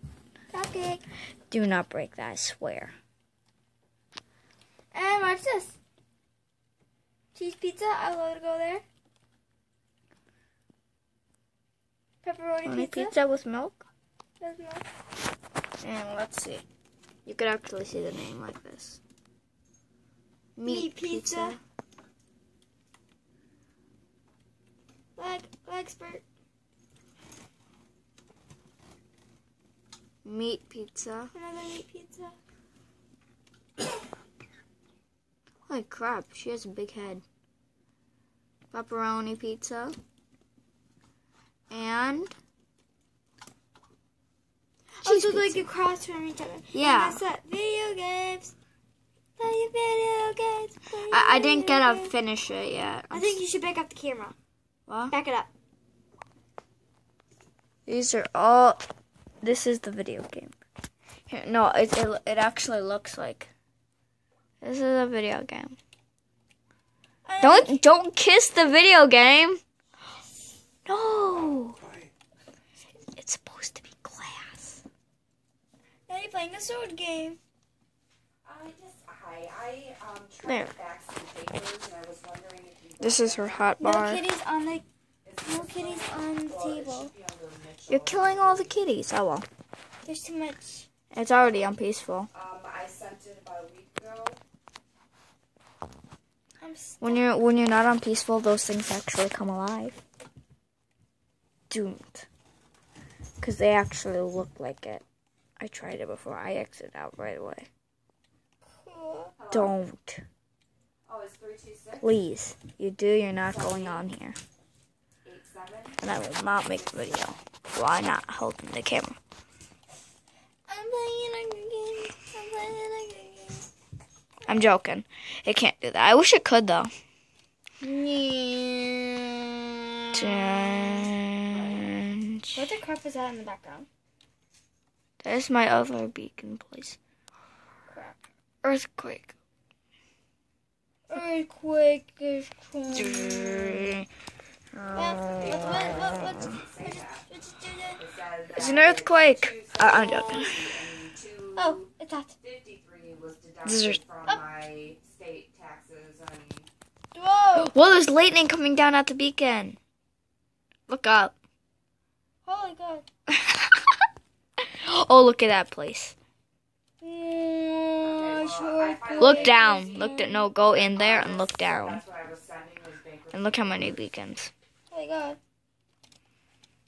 Cupcake. Do not break that, I swear. And watch this. Cheese pizza. I love to go there. Pepperoni Only pizza. pizza with milk. With milk. And let's see. You could actually see the name like this. Meat pizza. Leg, expert. Meat pizza. Another meat pizza. Holy crap, she has a big head. Pepperoni pizza. And Oh, so Cheese like a cross from each other. Yeah. And that's that. Video games. Play video games. Play I, I didn't get to finish it yet. I think you should back up the camera. What? Back it up. These are all. This is the video game. Here, no, it, it it actually looks like. This is a video game. I Don't don't kiss the video game. No. It's supposed to be glass. Now you're playing a sword game. I just, hi, I, um, There. tried to fax some papers and I was wondering if you. This is her hot No bar. kitties on the no kitties on the table. should be under Mitchell. You're killing all the kitties. Oh well. There's too much. It's already unpeaceful. Um, I sent it about a week ago. When you're when you're not unpeaceful, those things actually come alive. Doomed. Cause they actually look like it. I tried it before. I exited out right away. Don't. Oh, it's 326 Please. You do, you're not going on here. 87. And I will not make the video. Why not holding the camera? I'm playing a game. I'm playing a game. I'm joking. It can't do that. I wish it could though. Dun- What the crap is that in the background? There's my other beacon place. Crap. Earthquake. Earthquake is coming. It's an earthquake. Uh, I'm joking. Oh, it's hot. 253 was This is- deducted from Oh. my state taxes and Whoa! Well, there's lightning coming down at the beacon. Look up. Holy God. oh, look at that place. Sure. Look down. Look at no. Go in there and look down. that's what I was sending was bankruptcy. And look how many beacons. Holy oh God.